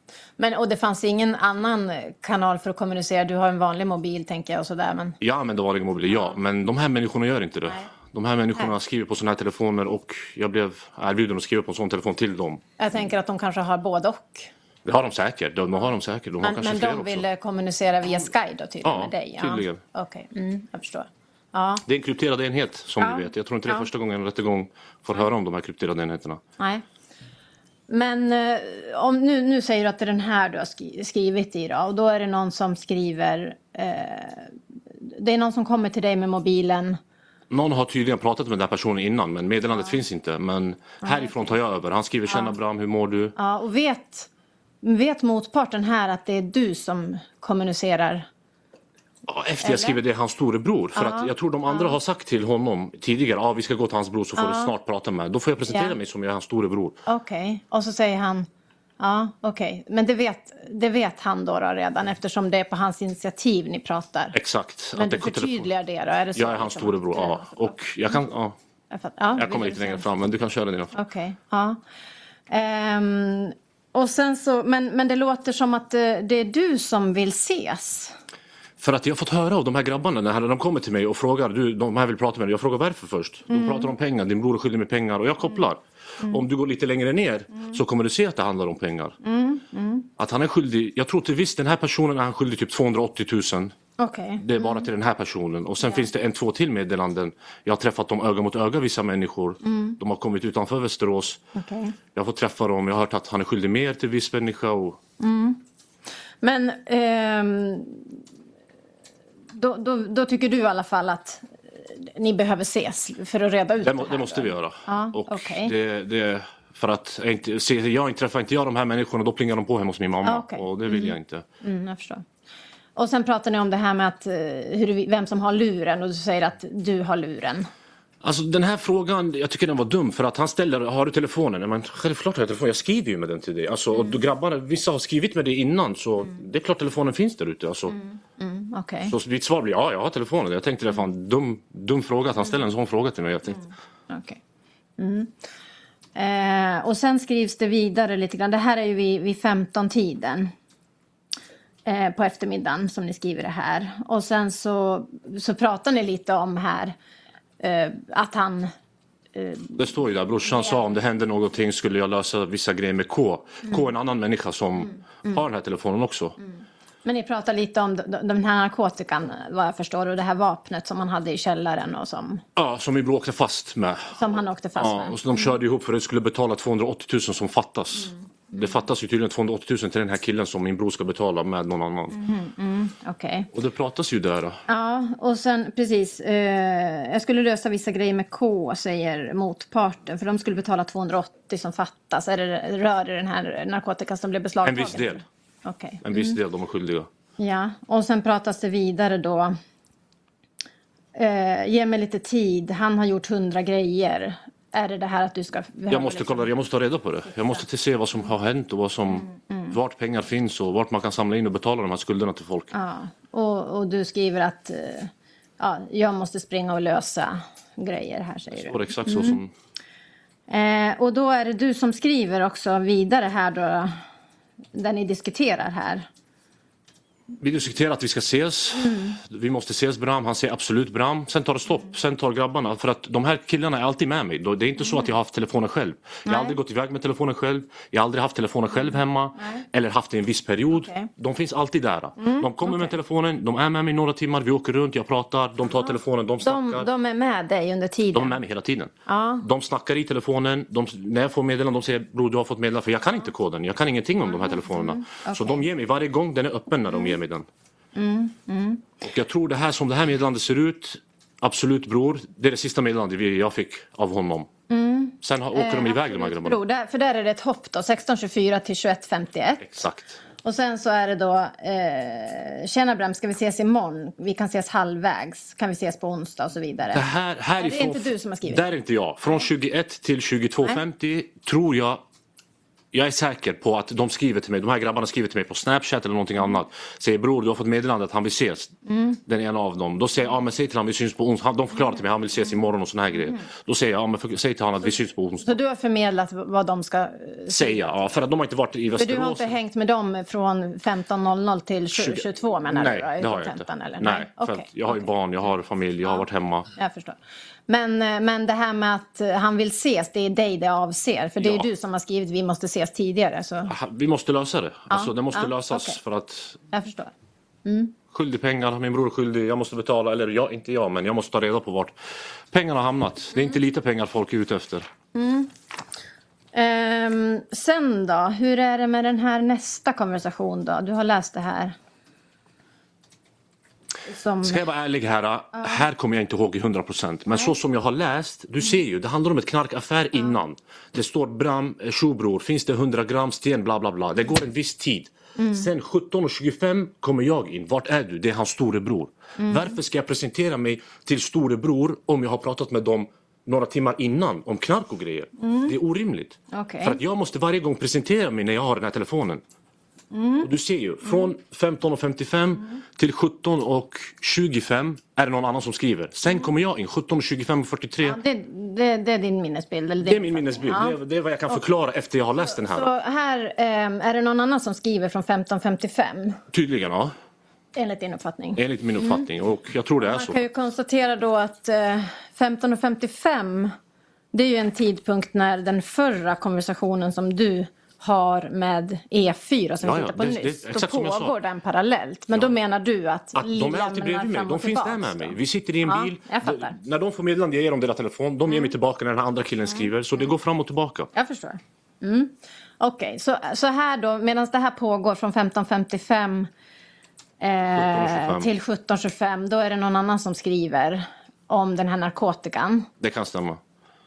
Men, och det fanns ingen annan kanal för att kommunicera? Du har en vanlig mobil tänker jag och sådär. Men... Jag använder vanliga mobiler, ja. Men de här människorna gör inte det. Nej. De här människorna Nej. skriver på sådana här telefoner och jag blev erbjuden att skriva på en sån telefon till dem. Jag tänker att de kanske har både och. Det har de säkert. De har de säkert. De har Men, kanske men fler de också. ville kommunicera via Sky då tydligen Ja, med dig? tydligen. Okej, mm, jag förstår. Ja, Det är en krypterad enhet som Ja. du vet. Jag tror inte det är Ja. första gången en rättegång får höra om de här krypterade enheterna. nej. Men eh, om, nu, nu säger du att det är den här du har skri- skrivit i då, och då är det någon som skriver... Eh, det är någon som kommer till dig med mobilen. Någon har tydligen pratat med den här personen innan men meddelandet finns inte. Men härifrån tar jag över. Han skriver “Tjena Bram, hur mår du?” Ja, och vet, vet motparten här att det är du som kommunicerar? Ja, Efter jag skriver det är hans storebror. För att jag tror de andra har sagt till honom tidigare “Ja, vi ska gå till hans bror så får du snart prata med Då får jag presentera Ja. mig som jag är hans storebror. Okej, och så säger han... Ja, okej. Men det vet, det vet han då, då redan eftersom det är på hans initiativ ni pratar. Exakt. Men att du förtydligar det då? Är det så Jag är hans storebror, ja. Och jag kan... Ja, Jag, ja, jag kommer lite längre fram men du kan köra dina. Okej, ja. Ehm, och sen så, men, men det låter som att eh, det är du som vill ses. För att jag har fått höra av de här grabbarna när de kommer till mig och frågar, du, de här vill prata med dig. Jag frågar varför först. Mm. De pratar om pengar, din bror är skyldig mig pengar och jag kopplar. Om du går lite längre ner Mm. så kommer du se att det handlar om pengar. Att han är skyldig, jag tror till visst den här personen är han skyldig typ 280 000. Okej. Det är bara till den här personen. Och sen finns det en, två till meddelanden. Jag har träffat dem öga mot öga, vissa människor. Mm. De har kommit utanför Västerås. Okej. Jag får träffa dem, jag har hört att han är skyldig mer till viss människa. Och... Men ehm, då, då, då tycker du i alla fall att ni behöver ses för att reda ut Det, det, här det måste då? vi göra. Ja, och okej. det, det, för att jag inte, jag träffar inte jag de här människorna då plingar de på hemma hos min mamma. Okej. Och det vill jag inte. Mm, jag förstår. Och sen pratar ni om det här med att, eh, hur, vem som har luren och du säger att du har luren. Alltså den här frågan, jag tycker den var dum för att han ställer, har du telefonen? Men självklart har jag telefonen, jag skriver ju med den till dig. Alltså, och då grabbarna, vissa har skrivit med det innan så det är klart telefonen finns där ute. Alltså. Mm, Okej. Så mitt svar blir ja, jag har telefonen. Jag tänkte det var en dum, dum fråga att han ställer en sån fråga till mig. Jag tänkte. Mm. Eh, och sen skrivs det vidare lite grann. Det här är ju vid, vid 15-tiden. Eh, på eftermiddagen som ni skriver det här. Och sen så, så pratar ni lite om här eh, att han... Det står ju där, brorsan sa om det händer någonting skulle jag lösa vissa grejer med K. K är en annan människa som har den här telefonen också. Men ni pratar lite om den här narkotikan vad jag förstår och det här vapnet som han hade i källaren och som, Ja, som min bror åkte fast med. som han åkte fast Ja, med. och så de körde ihop för att det skulle betala 280 000 som fattas. Det fattas ju tydligen 280 000 till den här killen som min bror ska betala med någon annan. Okej. Och det pratas ju där. Ja, och sen precis. Eh, jag skulle lösa vissa grejer med K, säger motparten. För de skulle betala 280 som fattas. Är det, rör det den här narkotikan som blev En beslagtagen? viss del. Okej. En viss del, de är skyldiga. Ja, och sen pratas det vidare då. Eh, ge mig lite tid. Han har gjort hundra grejer. Är det det här att du ska... Jag måste kolla, jag måste ta reda på det. Jag måste se vad som har hänt och vad som, vart pengar finns och vart man kan samla in och betala de här skulderna till folk. Ja, och, och du skriver att eh, ja, jag måste springa och lösa grejer här, säger Det du. exakt så som... Eh, och då är det du som skriver också vidare här då, där ni diskuterar här. Vi diskuterar att vi ska ses. Vi måste ses Bram. Han säger absolut Bram. Sen tar det stopp. Sen tar grabbarna. För att de här killarna är alltid med mig. Det är inte så att jag har haft telefonen själv. Jag har Nej. aldrig gått iväg med telefonen själv. Jag har aldrig haft telefonen själv hemma. Eller haft det i en viss period. Okej. De finns alltid där. De kommer med telefonen. De är med mig några timmar. Vi åker runt. Jag pratar. De tar telefonen. De snackar. De, de är med dig under tiden. De är med mig hela tiden. Ja. De snackar i telefonen. De, när jag får meddelanden, de säger bror du har fått meddelande. För jag kan inte koden. Jag kan ingenting om de här telefonerna. Så Okej. de ger mig varje gång den är öppen när de ger mig den. Och jag tror det här som det här meddelandet ser ut. Absolut bror. Det är det sista meddelandet jag fick av honom. Sen har, åker de iväg de här grabbarna. Bro, där, för där är det ett hopp då, 1624 till 2151. Exakt. Och sen så är det då, eh, tjena Bram, ska vi ses imorgon? Vi kan ses halvvägs, kan vi ses på onsdag och så vidare. Det här, härifrån, inte du som har skrivit? Det är inte jag. Från 21 till 22.50 tror jag jag är säker på att de skriver till mig, de här grabbarna skriver till mig på Snapchat eller någonting annat. Säger bror du har fått meddelande att han vill ses. Den ena av dem. Då säger jag, ja men säg till honom vi syns på onsdag. De förklarar till mig, han vill ses imorgon och såna här grejer. Då säger jag, ja men för, säg till honom att vi syns på onsdag. Så du har förmedlat vad de ska... Säga, ja för att de har inte varit i För Västerås. du har inte hängt med dem från 15.00 till 20, 22 menar Nej, du? i det har jag inte. Eller? Nej, för Okej, att jag har ju barn, jag har familj, jag har varit hemma. Jag förstår. Men, eh, men det här med att eh, han vill ses, det är dig det avser. För det är Ja. du som har skrivit vi måste ses tidigare. Så Vi måste lösa det. Alltså det måste ja, lösas okej. för att jag förstår. skyldig pengar, min bror är skyldig, jag måste betala, eller jag, inte jag, men jag måste ta reda på vart pengarna har hamnat. Det är inte lite pengar folk är ute efter. Ehm, sen då, hur är det med den här nästa konversation då? Du har läst det här. Som... Ska jag vara ärlig här, här kommer jag inte ihåg i 100% men så som jag har läst, du ser ju, det handlar om ett knarkaffär innan. Det står Bram, eh, tjobror, finns det 100 gram sten, bla bla bla. Det går en viss tid. Sen 17.25 kommer jag in, vart är du? Det är hans storebror. Varför ska jag presentera mig till storebror om jag har pratat med dem några timmar innan om knark och grejer? Det är orimligt. Okej. För att jag måste varje gång presentera mig när jag har den här telefonen. Och du ser ju, från 15.55 till 17.25 är det någon annan som skriver. Sen kommer jag in 17.25 och 43. Ja, det, det, det är din minnesbild? Eller Det är min minnesbild. Ja. Det, är, det vad jag kan förklara efter jag har läst den här. Så här ehm, är det någon annan som skriver från 1555 Tydligen, ja. enligt din uppfattning? Enligt min uppfattning. Och jag tror det är Man så. kan ju konstatera då att eh, 15.55 det är ju en tidpunkt när den förra konversationen som du har med E4 som Ja, vi ja, tittade på det- det- nyss. exakt då pågår den parallellt. Men då menar du att, Att de är alltid bredvid mig. De finns där med mig. Vi sitter i en Ja, bil. Mm. När de får meddelande, jag ger dem deras telefon. De ger mig tillbaka när den andra killen skriver. Så det går fram och tillbaka. Jag förstår. Mm. Okej, så, så här då, medan det här pågår från 15.55 eh, 17.25. till 17.25 då är det någon annan som skriver om den här narkotikan. Det kan stämma.